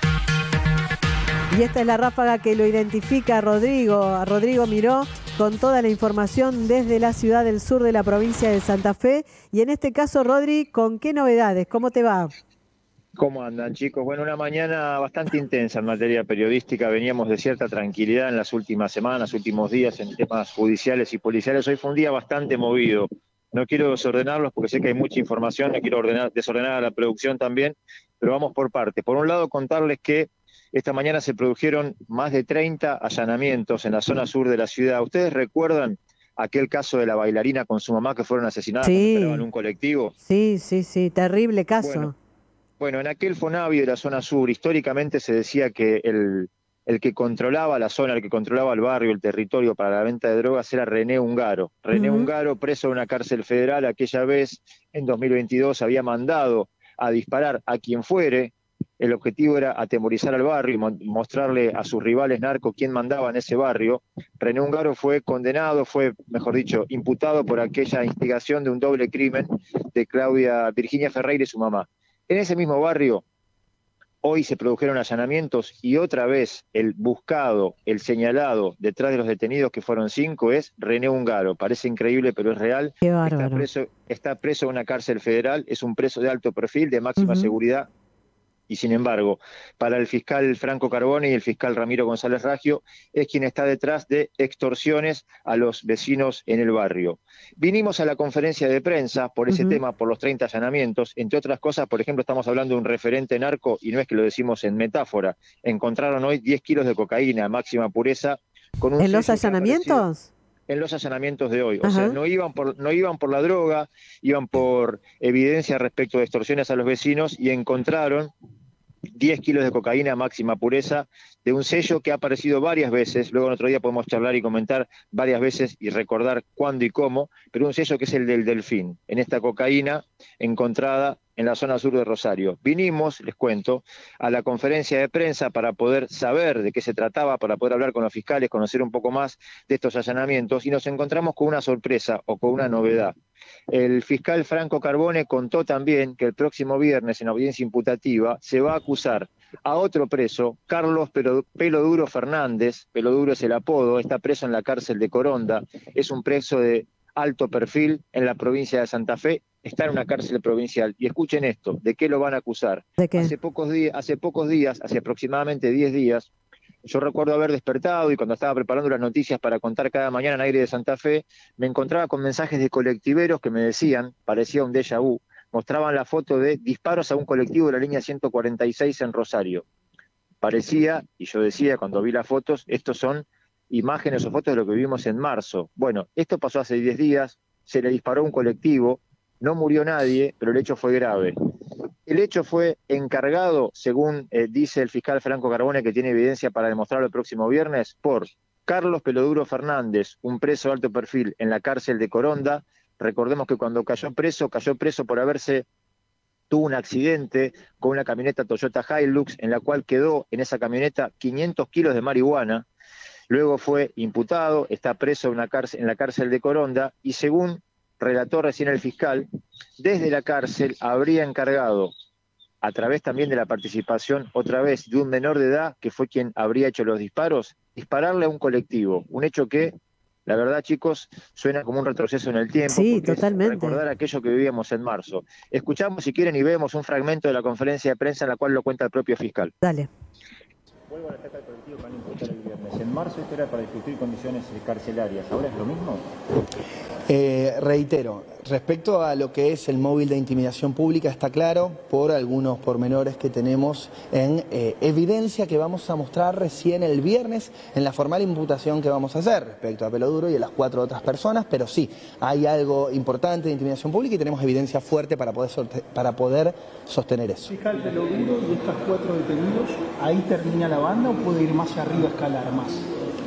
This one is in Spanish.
Y esta es la ráfaga que lo identifica a Rodrigo, a Rodrigo Miró, con toda la información desde la ciudad del sur de la provincia de Santa Fe. Y en este caso, Rodri, ¿con qué novedades? ¿Cómo te va? ¿Cómo andan chicos? Bueno, una mañana bastante intensa en materia periodística. Veníamos de cierta tranquilidad en las últimas semanas, últimos días en temas judiciales y policiales. Hoy fue un día bastante movido. No quiero desordenarlos porque sé que hay mucha información, no quiero ordenar, desordenar a la producción también, pero vamos por partes. Por un lado, contarles que esta mañana se produjeron más de 30 allanamientos en la zona sur de la ciudad. ¿Ustedes recuerdan aquel caso de la bailarina con su mamá que fueron asesinadas en un colectivo? Sí, sí, sí, terrible caso. Bueno, en aquel Fonavi de la zona sur, históricamente se decía que el, el que controlaba la zona, el que controlaba el barrio, el territorio para la venta de drogas era René Ungaro. René Ungaro, preso de una cárcel federal, aquella vez, en 2022, había mandado a disparar a quien fuere. El objetivo era atemorizar al barrio y mostrarle a sus rivales narcos quién mandaba en ese barrio. René Ungaro fue condenado, fue, mejor dicho, imputado por aquella instigación de un doble crimen de Claudia Virginia Ferreira y su mamá. En ese mismo barrio, hoy se produjeron allanamientos y otra vez el buscado, el señalado detrás de los detenidos, que fueron cinco, es René Ungaro. Parece increíble, pero es real. Está preso, está preso en una cárcel federal, es un preso de alto perfil, de máxima seguridad, y sin embargo, para el fiscal Franco Carbone y el fiscal Ramiro González Raggio, es quien está detrás de extorsiones a los vecinos en el barrio. Vinimos a la conferencia de prensa por ese tema, por los 30 allanamientos, entre otras cosas, por ejemplo, estamos hablando de un referente narco, y no es que lo decimos en metáfora, encontraron hoy 10 kilos de cocaína, máxima pureza, con un... ¿En los allanamientos? En los allanamientos de hoy. O sea, no iban, por, no iban por la droga, iban por evidencia respecto de extorsiones a los vecinos y encontraron 10 kilos de cocaína máxima pureza, de un sello que ha aparecido varias veces, luego en otro día podemos charlar y comentar varias veces y recordar cuándo y cómo, pero un sello que es el del delfín, en esta cocaína encontrada en la zona sur de Rosario. Vinimos, les cuento, a la conferencia de prensa para poder saber de qué se trataba, para poder hablar con los fiscales, conocer un poco más de estos allanamientos y nos encontramos con una sorpresa o con una novedad. El fiscal Franco Carbone contó también que el próximo viernes en audiencia imputativa se va a acusar a otro preso, Carlos Peloduro Fernández, Peloduro es el apodo, está preso en la cárcel de Coronda, es un preso de alto perfil en la provincia de Santa Fe, está en una cárcel provincial. Y escuchen esto, ¿de qué lo van a acusar? Hace pocos días, hace pocos días, hace aproximadamente 10 días, yo recuerdo haber despertado y cuando estaba preparando las noticias para contar cada mañana en aire de Santa Fe, me encontraba con mensajes de colectiveros que me decían, parecía un déjà vu, mostraban la foto de disparos a un colectivo de la línea 146 en Rosario. Parecía, y yo decía cuando vi las fotos, estos son imágenes o fotos de lo que vimos en marzo. Bueno, esto pasó hace 10 días, se le disparó a un colectivo, no murió nadie, pero el hecho fue grave. El hecho fue encargado, según eh, dice el fiscal Franco Carbone, que tiene evidencia para demostrarlo el próximo viernes, por Carlos Peloduro Fernández, un preso de alto perfil en la cárcel de Coronda. Recordemos que cuando cayó preso, cayó preso por haberse tuvo un accidente con una camioneta Toyota Hilux en la cual quedó en esa camioneta 500 kilos de marihuana. Luego fue imputado, está preso en, cárcel, en la cárcel de Coronda y según relató recién el fiscal, desde la cárcel habría encargado, a través también de la participación otra vez de un menor de edad, que fue quien habría hecho los disparos, dispararle a un colectivo, un hecho que, la verdad chicos, suena como un retroceso en el tiempo. Sí, totalmente. recordar aquello que vivíamos en marzo. Escuchamos si quieren y vemos un fragmento de la conferencia de prensa en la cual lo cuenta el propio fiscal. Dale. Vuelvo a la colectivo que el viernes. En marzo esto era para discutir condiciones carcelarias. ¿Ahora es lo mismo? Eh, reitero, respecto a lo que es el móvil de intimidación pública, está claro por algunos pormenores que tenemos en eh, evidencia que vamos a mostrar recién el viernes en la formal imputación que vamos a hacer respecto a Peloduro y a las cuatro otras personas, pero sí, hay algo importante de intimidación pública y tenemos evidencia fuerte para poder, para poder sostener eso. Fiscal Peloduro y estas cuatro detenidos, ¿ahí termina la banda o puede ir más arriba escalar más?